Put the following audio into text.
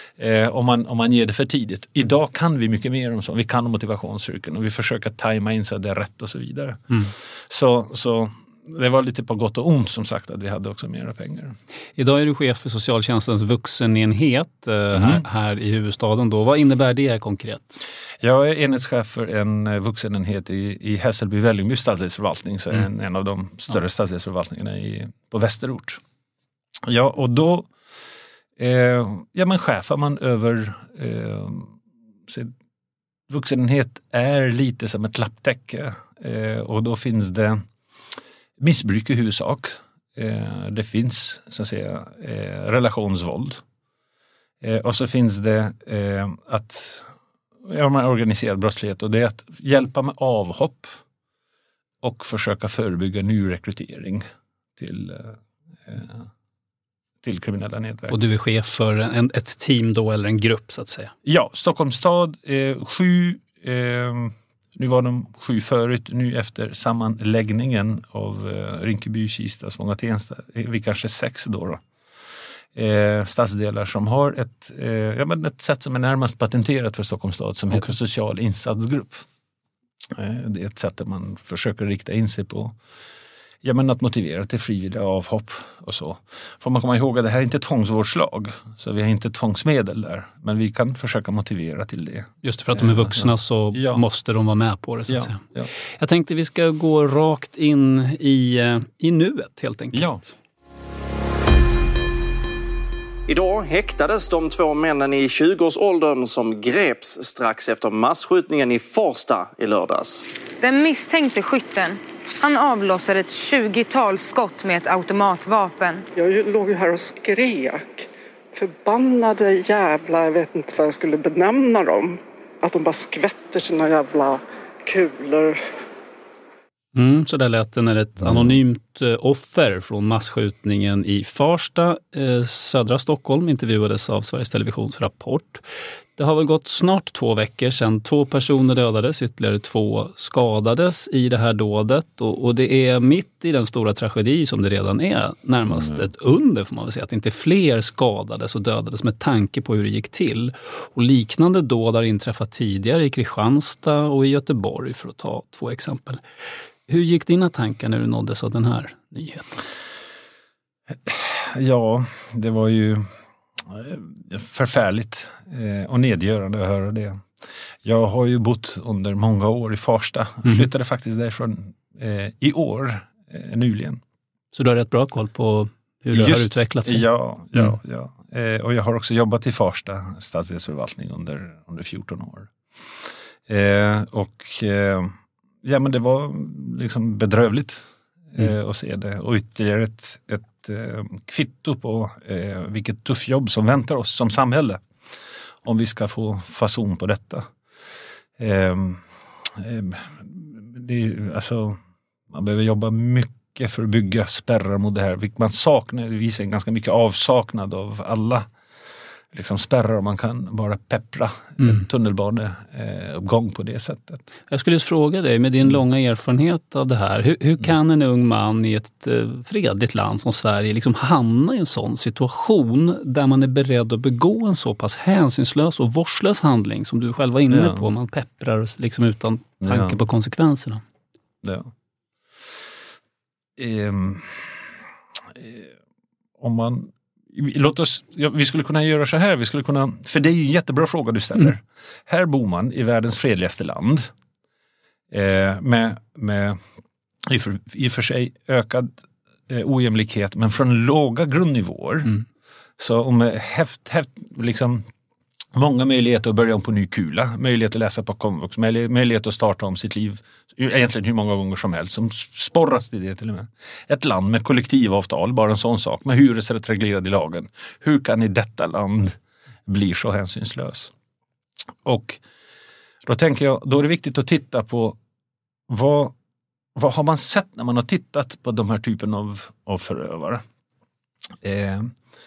Eh, om, man, om man ger det för tidigt. Idag kan vi mycket mer om sånt. Vi kan motivationscirkeln och vi försöker tajma in så att det är rätt och så vidare. Mm. Så, så det var lite på gott och ont som sagt att vi hade också mera pengar. Idag är du chef för socialtjänstens vuxenenhet eh, mm. här, här, i huvudstaden. Då. Vad innebär det konkret? Jag är enhetschef för en eh, vuxenenhet i, i Hässelby-Vällingby stadsdelsförvaltning, så mm. en, en av de större ja. stadsdelsförvaltningarna i, på västerort. Ja, och då eh, ja, men chefar man över eh, vuxenenhet är lite som ett lapptäcke eh, och då finns det missbruk i huvudsak. Eh, det finns så att säga eh, relationsvåld. Eh, och så finns det att ja, man organiserad brottslighet och det är att hjälpa med avhopp och försöka förebygga nyrekrytering till, till kriminella nätverk. Och du är chef för en, ett team då eller en grupp så att säga? Ja, Stockholms stad, eh, sju eh, nu var de sju förut, nu efter sammanläggningen av eh, Rinkeby, Kista, Spånga, Tensta är vi kanske sex då. då. Eh, stadsdelar som har ett, eh, ja, men ett sätt som är närmast patenterat för Stockholms stad som okay. heter social insatsgrupp. Eh, det är ett sätt där man försöker rikta in sig på ja, men att motivera till frivilliga avhopp och så. Får man komma ihåg att det här är inte tvångsvårdslag, så vi har inte tvångsmedel där. Men vi kan försöka motivera till det. Just för att de är vuxna så Ja. måste de vara med på det. Så att Ja, säga. ja. Jag tänkte vi ska gå rakt in i, eh, i nuet helt enkelt. Ja. Idag häktades de två männen i 20-årsåldern som greps strax efter masskjutningen i Farsta i lördags. Den misstänkte skytten han avlossade ett 20-tal skott med ett automatvapen. Jag låg ju här och skrek. Förbannade jävla, jag vet inte vad jag skulle benämna dem. Att de bara skvätter sina jävla kulor. Mm, så där lät det när ett anonymt eh, offer från masskjutningen i Farsta, eh, södra Stockholm, intervjuades av Sveriges Televisions Rapport. Det har väl gått snart två veckor sedan två personer dödades, ytterligare två skadades i det här dådet. Och, och det är mitt i den stora tragedi som det redan är närmast ett under får man väl säga, att inte fler skadades och dödades med tanke på hur det gick till. Och liknande dåd har inträffat tidigare i Kristianstad och i Göteborg för att ta två exempel. Hur gick dina tankar när du nåddes av den här nyheten? Ja, det var ju förfärligt eh, och nedgörande att höra det. Jag har ju bott under många år i Farsta. Flyttade faktiskt därifrån eh, i år, eh, nyligen. Så du har rätt bra koll på hur det har utvecklat sig? Ja, ja, Mm. ja. Eh, och jag har också jobbat i Farsta stadsdelsförvaltning under, under 14 år. Eh, och eh, ja, men det var liksom bedrövligt Mm. eh, och se det. Och ytterligare ett, ett eh, kvitto på eh, vilket tufft jobb som väntar oss som samhälle. Om vi ska få fason på detta. Eh, eh, det alltså, man behöver jobba mycket för att bygga spärrar mot det här. Vilket Man saknar, det visar en ganska mycket avsaknad av alla liksom spärrar. Man kan bara peppra Mm. tunnelbaneuppgång på det sättet. Jag skulle just fråga dig, med din långa erfarenhet av det här, hur, hur kan en ung man i ett eh, fredligt land som Sverige liksom hamna i en sån situation där man är beredd att begå en så pass hänsynslös och vårdslös handling som du själv var inne Ja. på? Man pepprar liksom utan tanke Ja. på konsekvenserna. Ja. Ehm, eh, om man, låt oss, ja, vi skulle kunna göra så här, vi skulle kunna, för det är ju en jättebra fråga du ställer. Mm. Här bor man i världens fredligaste land eh, med, med i, för, i och för sig ökad eh, ojämlikhet men från låga grundnivåer. Mm. Så om eh, häft, häft, liksom, många möjligheter att börja om på ny kula, möjlighet att läsa på komvux, möjlighet att starta om sitt liv egentligen hur många gånger som helst, som sporras till det till och med. Ett land med kollektivavtal, bara en sån sak, med hyresrätt reglerad i lagen. Hur kan i detta land bli så hänsynslös? Och då tänker jag, då är det viktigt att titta på vad, vad har man sett när man har tittat på de här typen av, av förövare? Eh,